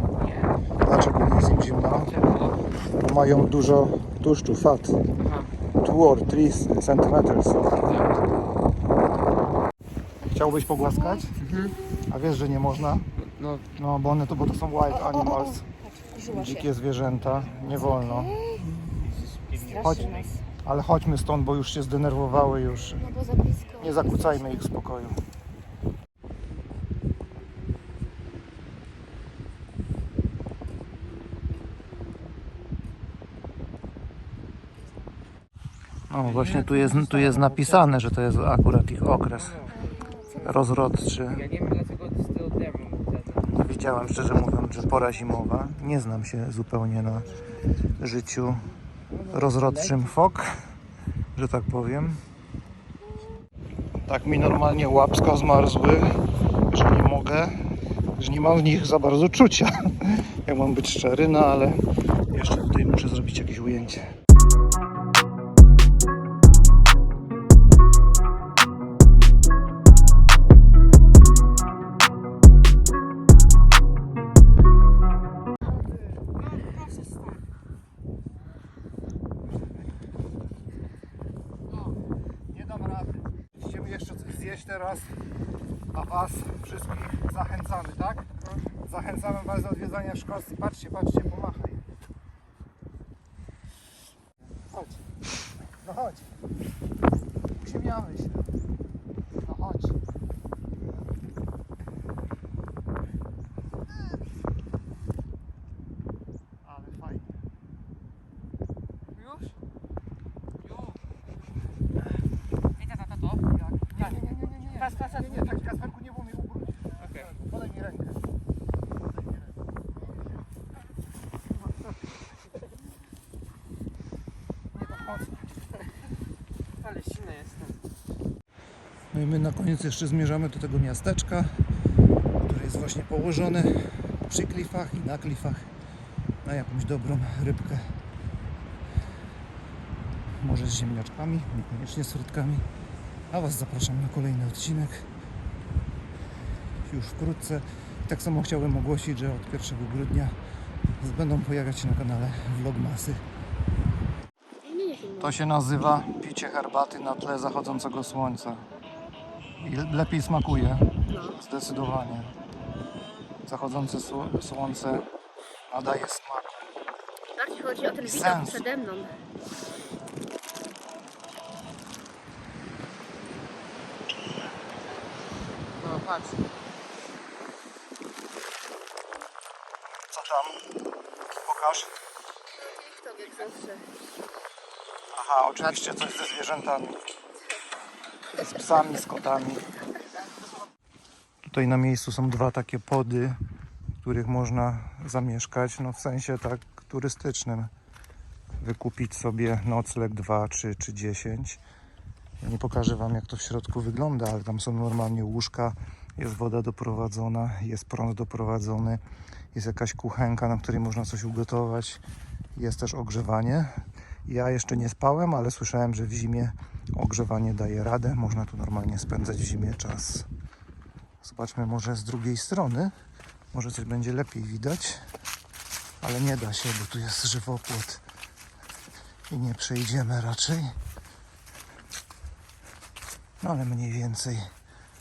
Nie. Dlaczego nie jest im zimno? Bo mają dużo tłuszczu, fat. Aha. 2 or 3 centimeters. Chciałbyś pogłaskać? Mhm. A wiesz, że nie można? No, No, bo one to, bo to są wild animals, dzikie zwierzęta, nie wolno. Chodź, ale chodźmy stąd, bo już się zdenerwowały już. No bo za blisko. Nie zakłócajmy ich spokoju. No właśnie tu jest, tu jest napisane, że to jest akurat ich okres rozrodczy. ja nie wiem dlaczego wiedziałem szczerze mówiąc, że pora zimowa. Nie znam się zupełnie na życiu rozrodczym fok, że tak powiem. Tak mi normalnie łapska zmarzły, że nie mogę, że nie mam w nich za bardzo czucia. Jak mam być szczery, no ale jeszcze tutaj muszę zrobić jakieś ujęcie. Odwiedzania Szkocji. Patrzcie, patrzcie, pomachaj. Chodź. No chodź. Uśmiechamy się. No chodź. Ale fajnie. Już? Już. Wiecie za to? Jak? Nie, nie, nie, nie, nie, nie. Pas, pas, pas. Nie, nie, tak Kasperku nie było mi ubrudzić. Okej. Podaj mi rękę. Podaj mi rękę. Nie tak mocno. Ale silny jestem. No i my na koniec jeszcze zmierzamy do tego miasteczka, które jest właśnie położone przy klifach i na klifach na jakąś dobrą rybkę. Może z ziemniaczkami, niekoniecznie z frytkami. A Was zapraszam na kolejny odcinek już wkrótce. Tak samo chciałbym ogłosić, że od 1 grudnia będą pojawiać się na kanale Vlogmasy. To się nazywa picie herbaty na tle zachodzącego słońca. I lepiej smakuje. Zdecydowanie. Zachodzące sło- słońce nadaje smak. Bardziej chodzi o ten widok Sens. przede mną. No patrz. Co tam? Pokaż. TikTok jak zawsze. Aha, oczywiście coś ze zwierzętami. Z psami, z kotami. Tutaj na miejscu są dwa takie pody, w których można zamieszkać, no w sensie tak turystycznym. Wykupić sobie nocleg 2, 3 czy 10. Ja nie pokażę Wam jak to w środku wygląda, ale tam są normalnie łóżka, jest woda doprowadzona, jest prąd doprowadzony, jest jakaś kuchenka, na której można coś ugotować, jest też ogrzewanie. Ja jeszcze nie spałem, ale słyszałem, że w zimie ogrzewanie daje radę. Można tu normalnie spędzać w zimie czas. Zobaczmy może z drugiej strony. Może coś będzie lepiej widać. Ale nie da się, bo tu jest żywopłot. I nie przejdziemy raczej. No ale mniej więcej